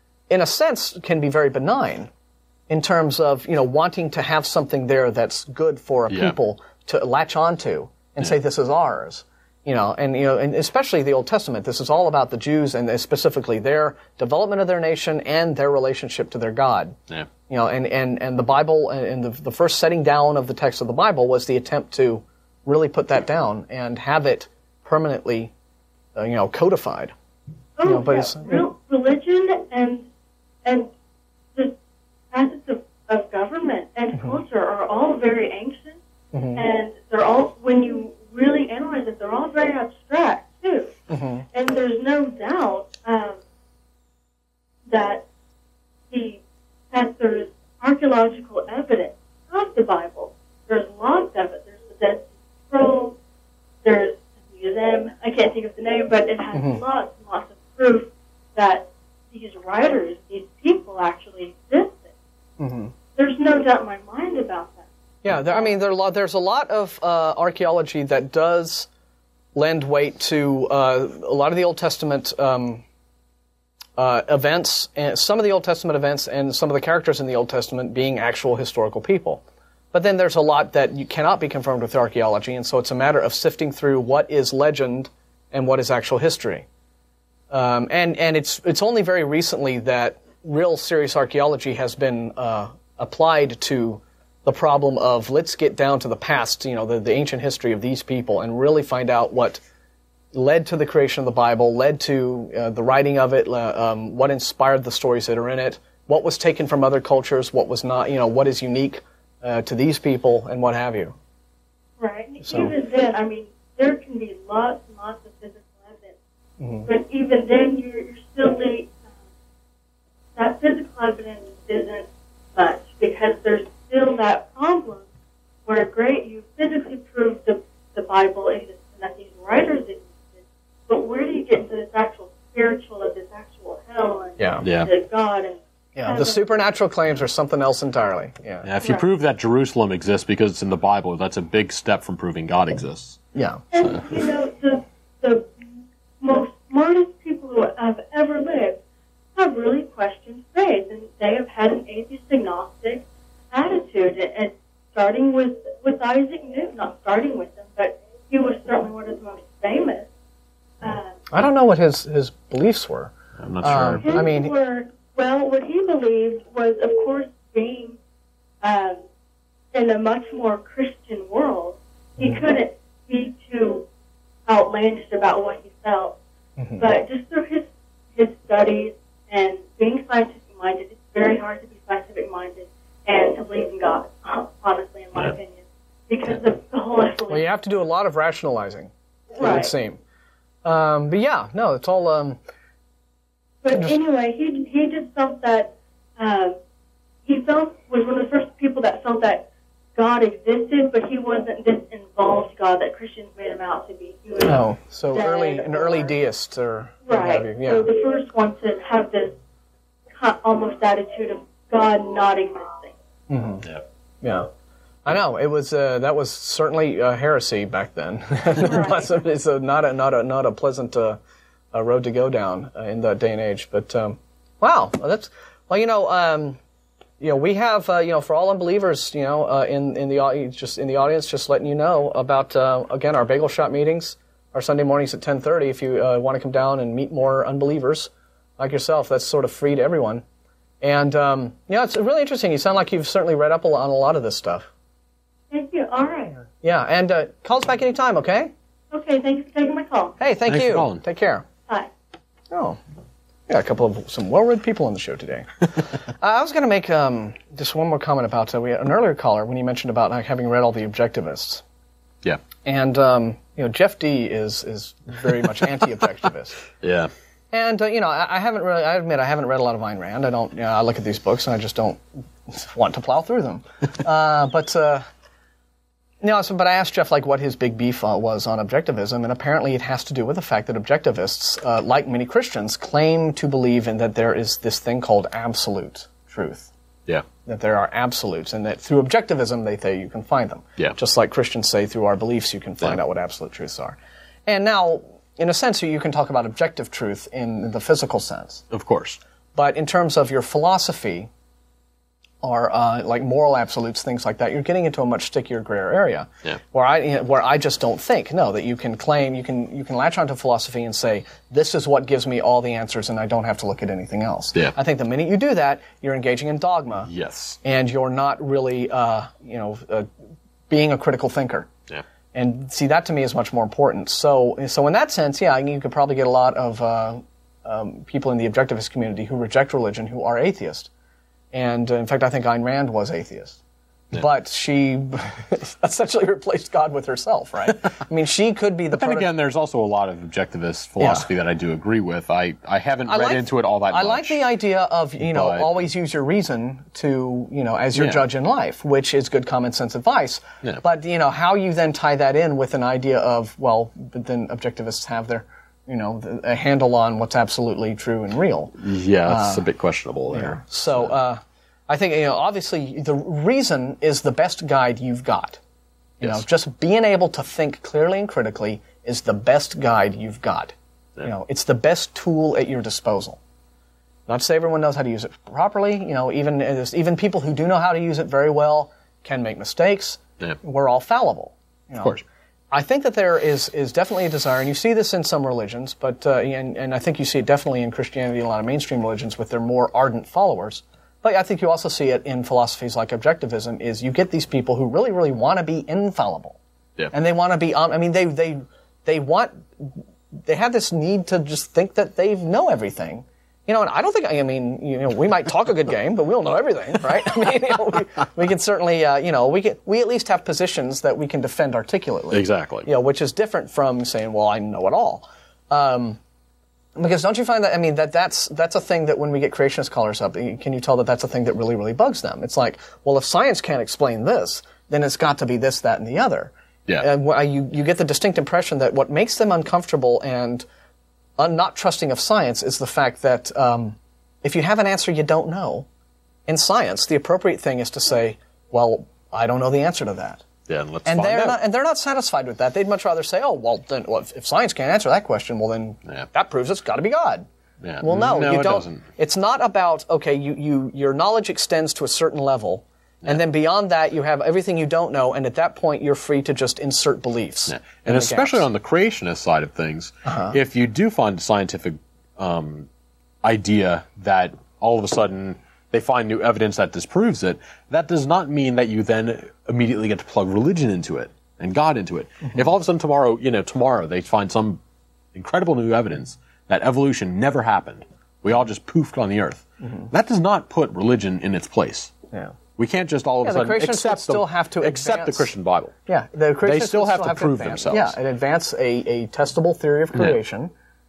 in a sense, can be very benign in terms of, you know, wanting to have something there that's good for a Yeah. people to latch onto and say, this is ours. You know, and you know, and especially the Old Testament. This is all about the Jews and specifically their development of their nation and their relationship to their God. Yeah. You know, and, and, and the Bible and the, the first setting down of the text of the Bible was the attempt to really put that down and have it permanently, uh, you know, codified. Oh, know, but yeah. it's- Real, religion and and the facets of, of government and Mm-hmm. culture are all very ancient, and they're all when you really analyze it, they're all very abstract too. Mm-hmm. And there's no doubt um, that the that there's archaeological evidence of the Bible. There's lots of it. There's the Dead Sea Scrolls. There's a museum. I can't think of the name, but it has lots and lots of proof that these writers, these people, actually existed. Mm-hmm. There's no doubt in my mind about that. Yeah, there, I mean, there lot, there's a lot of uh, archaeology that does lend weight to uh, a lot of the Old Testament um, uh, events, and some of the Old Testament events, and some of the characters in the Old Testament being actual historical people. But then there's a lot that you cannot be confirmed with archaeology, and so it's a matter of sifting through what is legend and what is actual history. Um, and and it's it's only very recently that real serious archaeology has been uh, applied to the problem of let's get down to the past, you know, the, the ancient history of these people, and really find out what led to the creation of the Bible, led to uh, the writing of it, uh, um, what inspired the stories that are in it, what was taken from other cultures, what was not, you know, what is unique uh, to these people, and what have you. Right. So- Even then, I mean, there can be lots and lots of physical evidence, Mm-hmm. but even then, you're, you're still late. Um, that physical evidence isn't much because there's still that problem where great you physically prove the the Bible exists and that these writers existed, but where do you get into this actual spiritual of this actual hell and Yeah. Yeah. the God and Yeah, the supernatural claims are something else entirely. Yeah. Yeah, if you Right. prove that Jerusalem exists because it's in the Bible, that's a big step from proving God exists. Yeah. And you know, the the most smartest people who have ever lived have really questioned starting with with Isaac Newton, not starting with him, but he was certainly one of the most famous. Uh, I don't know what his his beliefs were. I'm not Um, sure. his I mean- were, well, what he believed was, of course, being um, in a much more Christian world, he Mm-hmm. couldn't be too outlandish about what he felt. Mm-hmm. But just through his his studies and being scientific minded, it's very hard to be scientific minded and to believe in God. Honestly, in my Yeah. opinion, because of the whole evolution. Well, you have to do a lot of rationalizing. It would seem. Um, but yeah, no, it's all. Um, But anyway, he he just felt that um, he felt was one of the first people that felt that God existed, but he wasn't this involved God that Christians made him out to be. Was, oh, so early, an early deist or what have right. you. So Yeah. the first one to have this almost attitude of God not existing. Yeah. Yeah. I know it was uh, that was certainly a heresy back then. it's a, not a not a not a pleasant uh, uh, road to go down uh, in that day and age. But um, wow, that's well, you know, um, you know, we have uh, you know for all unbelievers, you know, uh, in in the just in the audience, just letting you know about uh, again our bagel shop meetings, our Sunday mornings at ten thirty. If you uh, want to come down and meet more unbelievers like yourself, that's sort of free to everyone. And um, yeah, it's really interesting. You sound like you've certainly read up on a lot of this stuff. Thank you. All right. Yeah, and uh, call us back anytime, okay? Okay. thanks for taking my call. Hey, thank Thanks you. for calling. Take care. Bye. Oh, yeah, a couple of some well-read people on the show today. uh, I was going to make um, just one more comment about uh, we had an earlier caller when you mentioned about like, having read all the objectivists, Yeah. and um, you know Jeff Dee is is very much anti-objectivist. Yeah. And uh, you know, I, I haven't really. I admit I haven't read a lot of Ayn Rand. I don't. You know, I look at these books and I just don't want to plow through them. uh, but uh, no. So, but I asked Jeff like what his big beef uh, was on objectivism, and apparently it has to do with the fact that objectivists, uh, like many Christians, claim to believe in that there is this thing called absolute truth. Yeah. That there are absolutes, and that through objectivism they say you can find them. Yeah. Just like Christians say through our beliefs you can find Yeah. out what absolute truths are. And now, in a sense, you can talk about objective truth in the physical sense. Of course. But in terms of your philosophy or uh, like moral absolutes, things like that, you're getting into a much stickier, grayer area. Yeah. Where I you know, where I just don't think no that you can claim you can you can latch onto philosophy and say this is what gives me all the answers and I don't have to look at anything else. Yeah. I think the minute you do that, you're engaging in dogma. Yes. And you're not really uh, you know uh, being a critical thinker. And see, that to me is much more important. So, so in that sense, yeah, you could probably get a lot of uh, um, people in the objectivist community who reject religion who are atheist. And uh, in fact, I think Ayn Rand was atheist. But she essentially replaced God with herself, right? I mean, she could be the. But Then proto- again, there's also a lot of objectivist philosophy that I do agree with. I, I haven't I read like- into it all that I much. I like the idea of you know But- always use your reason to you know as your Yeah. judge in life, which is good common sense advice. Yeah. But you know how you then tie that in with an idea of well, but then objectivists have their you know a handle on what's absolutely true and real. Yeah, it's a bit questionable there. So uh, I think you know obviously the reason is the best guide you've got. You know, just being able to think clearly and critically is the best guide you've got. You know, it's the best tool at your disposal. Not to say everyone knows how to use it properly. You know, even even people who do know how to use it very well can make mistakes. Yeah. We're all fallible. You know. Of course. I think that there is, is definitely a desire, and you see this in some religions, but uh, and, and I think you see it definitely in Christianity and a lot of mainstream religions with their more ardent followers. But I think you also see it in philosophies like objectivism. Is you get these people who really, really want to be infallible, Yeah. and they want to be. Um, I mean, they they they want they have this need to just think that they know everything. You know, and I don't think. I mean, you know, we might talk a good game, but we don't know everything, right? I mean, you know, we, we can certainly, uh, you know, we can we at least have positions that we can defend articulately. Exactly. You know, which is different from saying, "Well, I know it all." Um, because don't you find that? I mean, that that's that's a thing that when we get creationist callers up, can you tell that that's a thing that really really bugs them? It's like, well, if science can't explain this, then it's got to be this, that, and the other. Yeah. And you you get the distinct impression that what makes them uncomfortable and un- not trusting of science is the fact that um, if you have an answer you don't know, in science, the appropriate thing is to say, "Well, I don't know the answer to that." Yeah, and let's and find they're out. not and they're not satisfied with that. They'd much rather say, "Oh, well, then well, if, if science can't answer that question, well, then Yeah. that proves it's got to be God." Yeah. Well, no, No, you it don't. doesn't. It's not about okay. You, you your knowledge extends to a certain level. And then beyond that, you have everything you don't know, and at that point, you're free to just insert beliefs. Yeah. And the especially gaps. on the creationist side of things, Uh-huh. if you do find a scientific um, idea that all of a sudden they find new evidence that disproves it, that does not mean that you then immediately get to plug religion into it and God into it. Mm-hmm. If all of a sudden tomorrow, you know, tomorrow they find some incredible new evidence that evolution never happened, we all just poofed on the earth, that does not put religion in its place. Mm-hmm. Yeah. We can't just all of Yeah, a the sudden Christians would accept the, still have to accept the Christian Bible. Yeah, the Christians still would have to prove advance, themselves. Yeah, and advance a, a testable theory of creation.